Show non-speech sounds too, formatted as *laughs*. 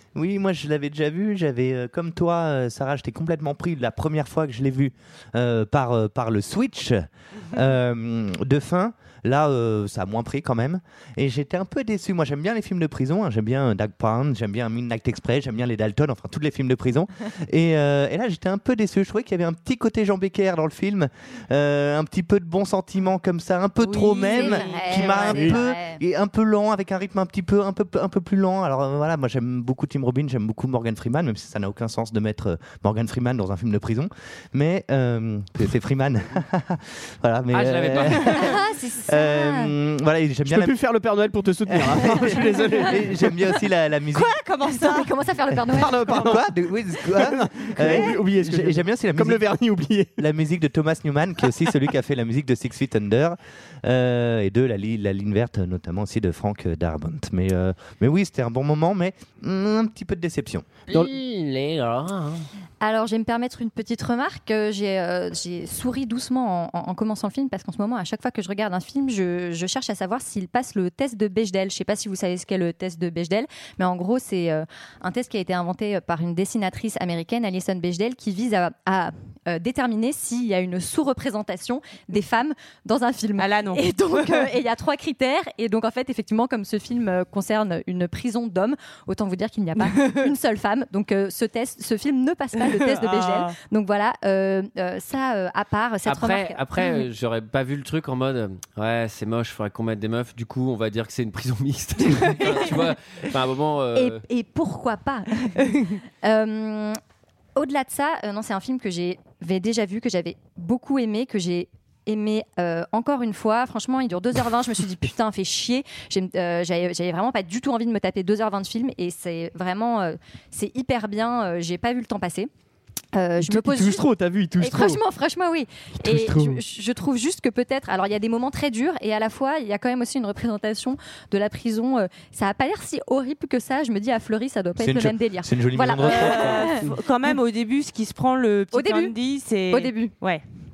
Oui, moi je l'avais déjà vu. J'avais, euh, comme toi, euh, Sarah, j'étais complètement pris la première fois que je l'ai vu euh, par, euh, par le switch euh, de fin. Là, euh, ça a moins pris quand même. Et j'étais un peu déçu. Moi, j'aime bien les films de prison. hein. J'aime bien euh, Doug Pound, j'aime bien Midnight Express, j'aime bien les Dalton, enfin, tous les films de prison. Et, euh, et là, j'étais un peu déçu. Je trouvais qu'il y avait un petit côté Jean Becker dans le film. euh, un petit peu de bons sentiments comme ça, un peu Oui, trop c'est même, vrai, qui m'a c'est un peu vrai. et un peu lent avec un rythme un petit peu un peu un peu plus lent alors euh, voilà moi j'aime beaucoup Tim Robbins j'aime beaucoup Morgan Freeman même si ça n'a aucun sens de mettre euh, Morgan Freeman dans un film de prison mais euh, c'est- c'est Freeman *laughs* voilà mais Ah, je l'avais pas. Ah, *laughs* c'est ça. euh, voilà et j'aime Je bien peux la... plus faire le Père Noël pour te *laughs* soutenir. là. je suis désolé. Et j'aime bien aussi la, la musique Quoi Comment ça Il commence à faire le Père Noël. Pardon, *laughs* pardon. quoi De- oui, de- quoi Euh, Oublie- oubliez ce que j'ai- *laughs* j'ai- j'aime bien aussi la Comme le musique vernis oublié. *laughs* la musique de Thomas Newman, qui est aussi celui qui a fait la musique de Six Feet Under, euh, et de la, Li- la ligne verte, notamment aussi de Frank Darabont. Mais, euh, mais oui, c'était un bon moment, mais mm, un petit peu de déception. euh, Dans- Il est là, hein. Alors, je vais me permettre une petite remarque. Euh, J'ai euh, j'ai souri doucement en, en- en commençant le film parce qu'en ce moment, à chaque fois que je regarde un film, je, je cherche à savoir s'il passe le test de Bechdel. Je ne sais pas si vous savez ce qu'est le test de Bechdel, mais en gros, c'est euh, un test qui a été inventé euh, par une dessinatrice américaine, Alison Bechdel, qui vise à, à, euh, déterminer s'il y a une sous-représentation des femmes dans un film. Ah là non. *laughs* Et donc, euh, et il y a trois critères. Et donc, en fait, effectivement, comme ce film euh, concerne une prison d'hommes, autant vous dire qu'il *laughs* n'y a pas *laughs* une seule femme. Donc, euh, ce test, ce film ne passe pas *laughs* le test de Bechdel. Ah. Donc voilà, euh, euh, ça euh, à part cette Après, remarque. après euh, j'aurais pas vu le truc en mode euh, ouais, c'est moche, faudrait qu'on mette des meufs. Du coup, on va dire que c'est une prison mixte. *laughs* Enfin, tu vois, enfin, à un moment. euh, et, et pourquoi pas *laughs* Euh, Au-delà de ça, euh, non, c'est un film que j'avais déjà vu, que j'avais beaucoup aimé, que j'ai aimé euh, encore une fois. Franchement, il dure 2h20. Je me suis dit, putain, fait chier. J'aime- euh, J'avais j'avais vraiment pas du tout envie de me taper 2h20 de film. Et c'est vraiment, euh, c'est hyper bien. euh, J'ai pas vu le temps passer. Euh, je me pose Il touche juste- trop, t'as vu, il touche Et trop. franchement, franchement, oui. touche Et trop. je, je trouve juste que peut-être, alors il y a des moments très durs et à la fois il y a quand même aussi une représentation de la prison. euh, ça a pas l'air si horrible que ça. Je me dis à Fleury, ça doit pas C'est être une le cho- même délire. C'est une jolie Voilà. maison de retraite. Euh, faut- quand même au début ce qui se prend le petit Au début. Andy, c'est Au début, Ouais.